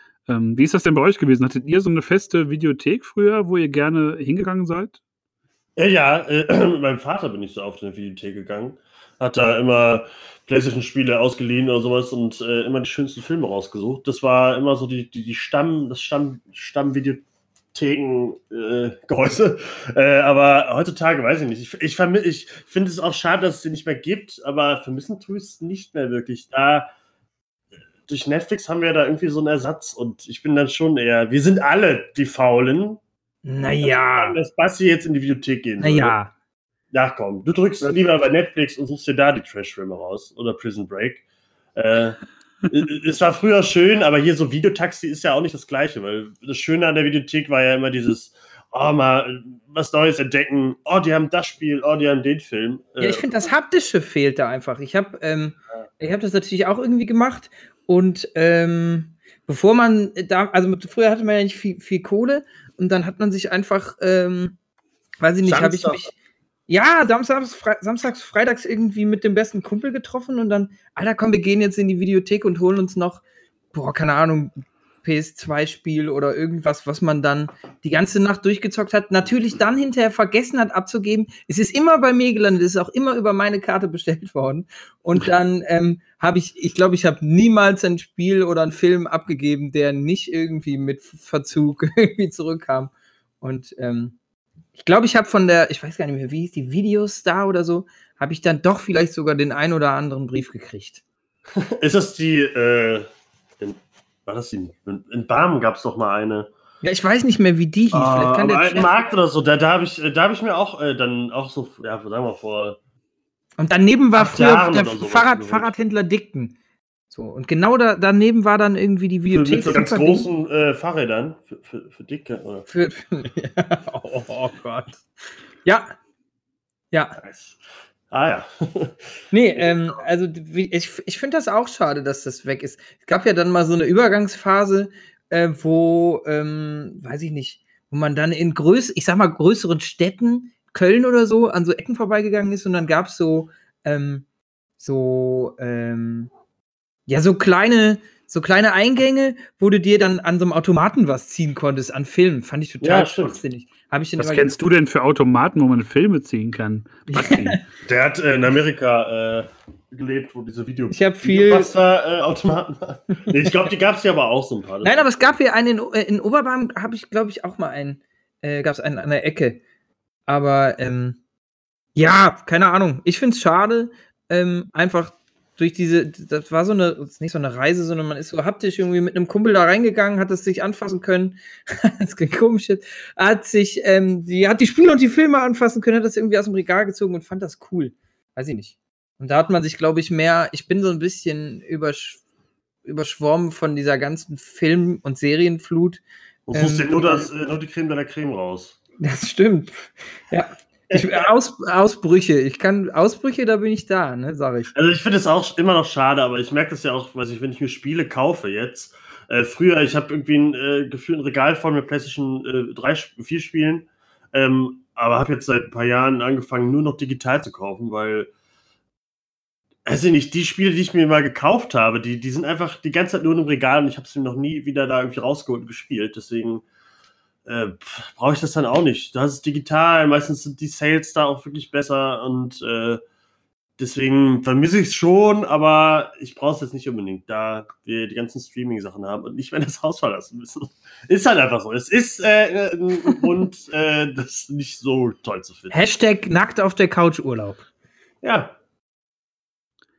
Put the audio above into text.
Ähm, wie ist das denn bei euch gewesen? Hattet ihr so eine feste Videothek früher, wo ihr gerne hingegangen seid? ja, ja äh, mit meinem Vater bin ich so oft in die Videothek gegangen. Hat da immer PlayStation-Spiele ausgeliehen oder sowas und äh, immer die schönsten Filme rausgesucht. Das war immer so die, die, die Stamm, das Stamm, Stamm-Videotheken-Gehäuse. Äh, aber heutzutage weiß ich nicht. Ich, ich, ich finde es auch schade, dass es sie nicht mehr gibt, aber vermissen tue ich es nicht mehr wirklich. Da durch Netflix haben wir da irgendwie so einen Ersatz und ich bin dann schon eher, wir sind alle die Faulen. Naja, Dass Basti jetzt in die Videothek gehen würde. naja. Ja, komm, du drückst lieber bei Netflix und suchst dir da die Trash-Filme raus oder Prison Break. Äh, es war früher schön, aber hier so Videotaxi ist ja auch nicht das Gleiche, weil das Schöne an der Videothek war ja immer dieses, oh, mal was Neues entdecken, oh, die haben das Spiel, oh, die haben den Film. Ja, Äh, ich finde, das Haptische fehlt da einfach. Ich habe ähm, ich hab das natürlich auch irgendwie gemacht und ähm, bevor man da, also mit, früher hatte man ja nicht viel, viel Kohle und dann hat man sich einfach ähm, weiß ich nicht, habe ich mich. Ja, samstags, Fre samstags, freitags irgendwie mit dem besten Kumpel getroffen und dann, Alter, komm, wir gehen jetzt in die Videothek und holen uns noch, boah, keine Ahnung, PS2-Spiel oder irgendwas, was man dann die ganze Nacht durchgezockt hat. Natürlich dann hinterher vergessen hat abzugeben. Es ist immer bei mir gelandet, es ist auch immer über meine Karte bestellt worden. Und dann ähm, habe ich, ich glaube, ich habe niemals ein Spiel oder einen Film abgegeben, der nicht irgendwie mit Verzug irgendwie zurückkam. Und ähm, ich glaube, ich habe von der, ich weiß gar nicht mehr, wie hieß die Videostar oder so, habe ich dann doch vielleicht sogar den ein oder anderen Brief gekriegt. Ist das die, äh, in, war das die, in, in Barmen gab es doch mal eine. Ja, ich weiß nicht mehr, wie die hieß. Vielleicht Ah, kann der Markt oder so, da, da habe ich, da hab ich mir auch äh, dann auch so, ja, sagen wir vor, Und daneben war früher Jahren der Fahrrad. Fahrradhändler Dickten. So, und genau da, daneben war dann irgendwie die Videothek. mit so ganz großen äh, Fahrrädern für, für, für Dicke. Oder? Für, ja, oh, oh Gott. Ja. Ja. Ah ja. Nee, ähm, also wie- ich, ich finde das auch schade, dass das weg ist. Es gab ja dann mal so eine Übergangsphase, äh, wo, ähm, weiß ich nicht, wo man dann in größ ich sag mal, größeren Städten, Köln oder so, an so Ecken vorbeigegangen ist und dann gab es so, ähm, so, ähm, ja, so kleine, so kleine Eingänge, wo du dir dann an so einem Automaten was ziehen konntest an Filmen. Fand ich total Ja, schwachsinnig. Habe ich Was kennst du denn für Automaten, wo man Filme ziehen kann? Der hat äh, in Amerika äh, gelebt, wo diese Video Ich hab viel- äh, Automaten. Nee, ich glaube, die gab es ja aber auch so ein paar. Nein, aber es gab hier einen in, äh, in Oberbarm, habe ich, glaube ich, auch mal einen. Äh, gab es einen an der Ecke. Aber ähm, ja, keine Ahnung. Ich finde es schade. Ähm, einfach durch diese, das war so eine, nicht so eine Reise, sondern man ist so haptisch irgendwie mit einem Kumpel da reingegangen, hat es sich anfassen können. das klingt komisch jetzt. Hat sich, ähm, die hat die Spiele und die Filme anfassen können, hat das irgendwie aus dem Regal gezogen und fand das cool. Weiß ich nicht. Und da hat man sich, glaube ich, mehr, ich bin so ein bisschen übersch überschwommen von dieser ganzen Film- und Serienflut. Du ähm, dir nur, das, äh, nur die Creme de la Creme raus. Das stimmt. Ja. Ich, Aus, Ausbrüche. Ich kann Ausbrüche, da bin ich da, ne, sag ich. Also ich finde es auch immer noch schade, aber ich merke das ja auch, weiß ich, wenn ich mir Spiele kaufe jetzt. Äh, früher, ich habe irgendwie ein äh, gefühlt ein Regal voll mit PlayStation äh, 3, 4 Spielen, ähm, aber habe jetzt seit ein paar Jahren angefangen, nur noch digital zu kaufen, weil, also nicht, die Spiele, die ich mir mal gekauft habe, die, die sind einfach die ganze Zeit nur im Regal und ich habe sie noch nie wieder da irgendwie rausgeholt und gespielt. Deswegen äh, brauche ich das dann auch nicht. Das ist digital, meistens sind die Sales da auch wirklich besser und äh, deswegen vermisse ich es schon, aber ich brauche es jetzt nicht unbedingt, da wir die ganzen Streaming-Sachen haben und nicht mehr das Haus verlassen müssen. Ist halt einfach so. Es ist äh, ein Grund, äh, das nicht so toll zu finden. Hashtag nackt auf der Couch Urlaub. Ja,